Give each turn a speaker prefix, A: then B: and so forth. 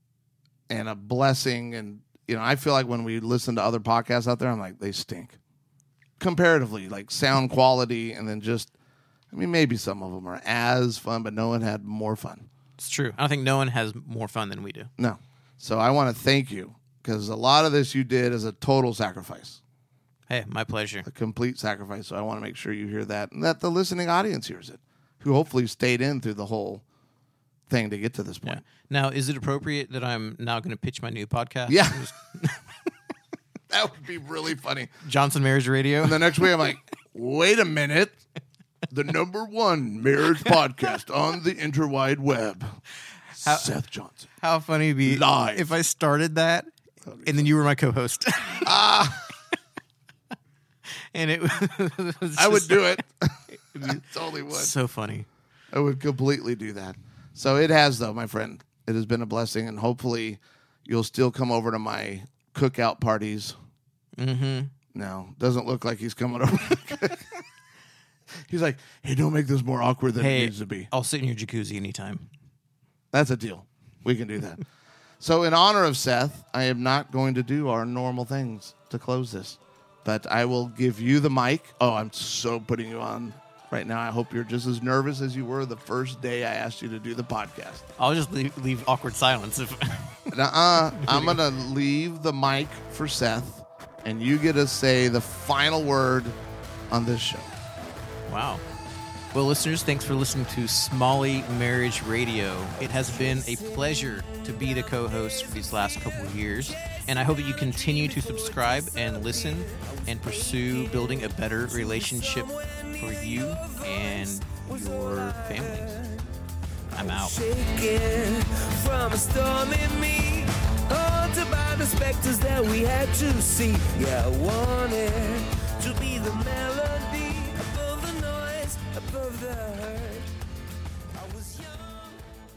A: and a blessing. And, you know, I feel like when we listen to other podcasts out there, I'm like, they stink comparatively, like sound quality. And then just, I mean, maybe some of them are as fun, but no one had more fun.
B: It's true. I don't think no one has more fun than we do.
A: No. So I want to thank you because a lot of this you did is a total sacrifice.
B: Hey, my pleasure.
A: a complete sacrifice. So I want to make sure you hear that and that the listening audience hears it, who hopefully stayed in through the whole thing to get to this
B: Yeah.
A: point.
B: Now, is it appropriate that I'm now going to pitch my new podcast?
A: Yeah. That would be really funny.
B: Johnson Marriage Radio.
A: The next week, I'm like, wait a minute. The number one marriage podcast on the interwide web. Seth Johnson.
B: How funny it'd be
A: Live.
B: if I started that and then you were my co-host. Ah. and it was
A: I would
B: just
A: do it. I totally would.
B: so funny.
A: I would completely do that. So it has, though, my friend. It has been a blessing, and hopefully, you'll still come over to my cookout parties.
B: Mhm.
A: No, doesn't look like he's coming over. he's like, hey, don't make this more awkward than it
B: Hey,
A: needs to be.
B: I'll sit in your jacuzzi anytime.
A: That's a deal. We can do that. so, in honor of Seth, I am not going to do our normal things to close this. But I will give you the mic. Oh, I'm so putting you on right now. I hope you're just as nervous as you were the first day I asked you to do the podcast.
B: I'll just leave, leave awkward silence. If
A: Uh-uh. I'm gonna leave the mic for Seth, and you get to say the final word on this show.
B: wow. Well, listeners, thanks for listening to Smalley Marriage Radio. It has been a pleasure to be the co-host for these last couple of years, and I hope that you continue to subscribe and listen and pursue building a better relationship for you and your families. I'm out.
C: shaken from a storm in me. All about the specters that we had to see. Yeah, I wanted to be the melody above the noise, above the hurt.